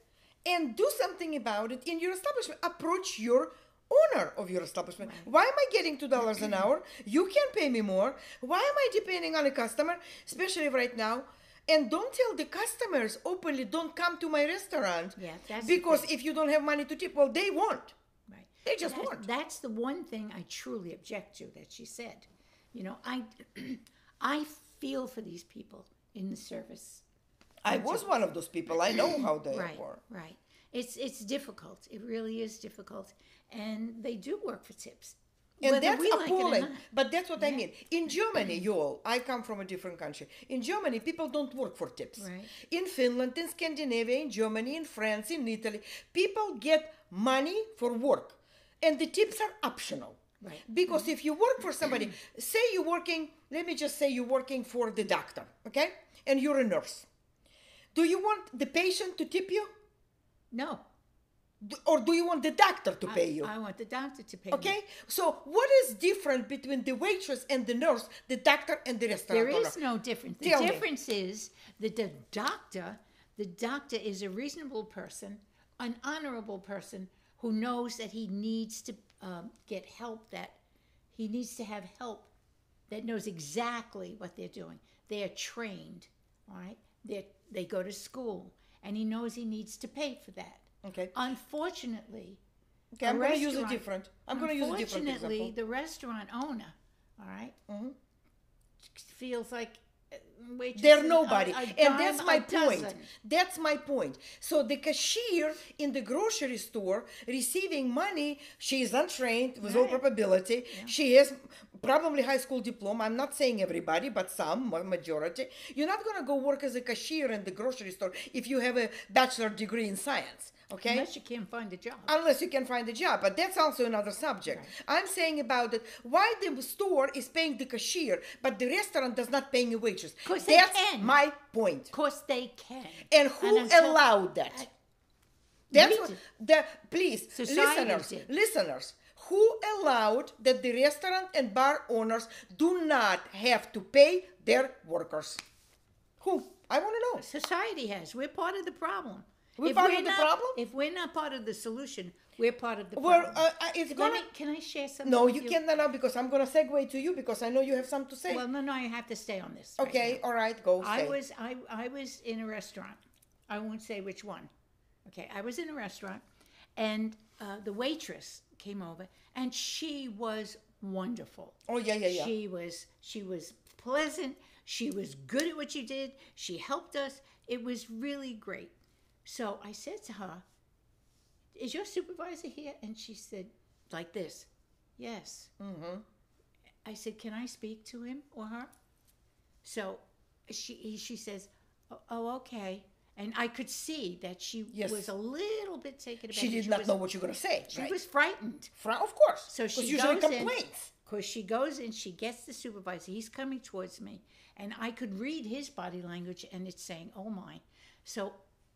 and do something about it in your establishment. Approach your owner of your establishment. Why am I getting two dollars an hour? You can pay me more. Why am I depending on a customer, especially right now? And don't tell the customers openly, don't come to my restaurant. Yeah, that's because if you don't have money to tip, well, they won't. Right. They just That- won't. That's the one thing I truly object to that she said. You know, I I feel for these people in the service. I was one of those people. I know how they Right. were. Right. It's it's difficult. It really is difficult. And they do work for tips. And whether that's like appalling. not. but that's what I mean. In Germany, you all, I come from a different country. In Germany, people don't work for tips. Right. In Finland, in Scandinavia, in Germany, in France, in Italy, people get money for work, and the tips are optional. Right. Because mm-hmm. if you work for somebody, say you're working, let me just say you're working for the doctor, okay? And you're a nurse. Do you want the patient to tip you? No. Or do you want the doctor to pay you? I want the doctor to pay me. Okay, so what is different between the waitress and the nurse, the doctor and the restaurant There is owner? no difference. The Tell me. difference is that the doctor, the doctor is a reasonable person, an honorable person who knows that he needs to um, get help. That he needs to have help that knows exactly what they're doing. They are trained, all right. They they go to school, and he knows he needs to pay for that. Okay. Unfortunately, Okay, I'm going to use a different. I'm going to use a different Unfortunately, the restaurant owner, all right, Mm-hmm. feels like uh, waitresses They're nobody. a and that's my point. dozen. That's my point. So the cashier in the grocery store receiving money, she is untrained with all probability. She has probably high school diploma. I'm not saying everybody, but some, majority. You're not going to go work as a cashier in the grocery store if you have a bachelor degree in science. Okay? Unless you can't find a job. unless you can find a job but that's also another subject i'm saying about it why the store is paying the cashier but the restaurant does not pay a waitress 'Cause they that's can. my point of course, they can. and who until- allowed that that's what the please listeners did. listeners who allowed that the restaurant and bar owners do not have to pay their workers who i want to know Society has. We're part of the problem. We're If part we're of the not- problem? If we're not part of the solution, we're part of the well problem. uh, uh, it's gonna me, can I share something? no with you can't now because i'm gonna segue to you because i know you have something to say Well, no, no, I have to stay on this. Okay, now. all right, go. I was I, I was in a restaurant. I won't say which one. Okay, I was in a restaurant, and uh, the waitress came over, and she was wonderful. Oh yeah, yeah, yeah. She was she was pleasant. She was good at what she did. She helped us. It was really great. So I said to her, "Is your supervisor here?" And she said, like this, "Yes." mm-hmm. I said, "Can I speak to him or her?" So she she says, "Oh, oh okay." And I could see that she Yes. was a little bit taken aback. She did not was, know what you're gonna say. She right? was frightened. Fra- of course. So she usually goes in- complaints. Because she goes in, she gets the supervisor. He's coming towards me, and I could read his body language, and it's saying, "Oh my!" So,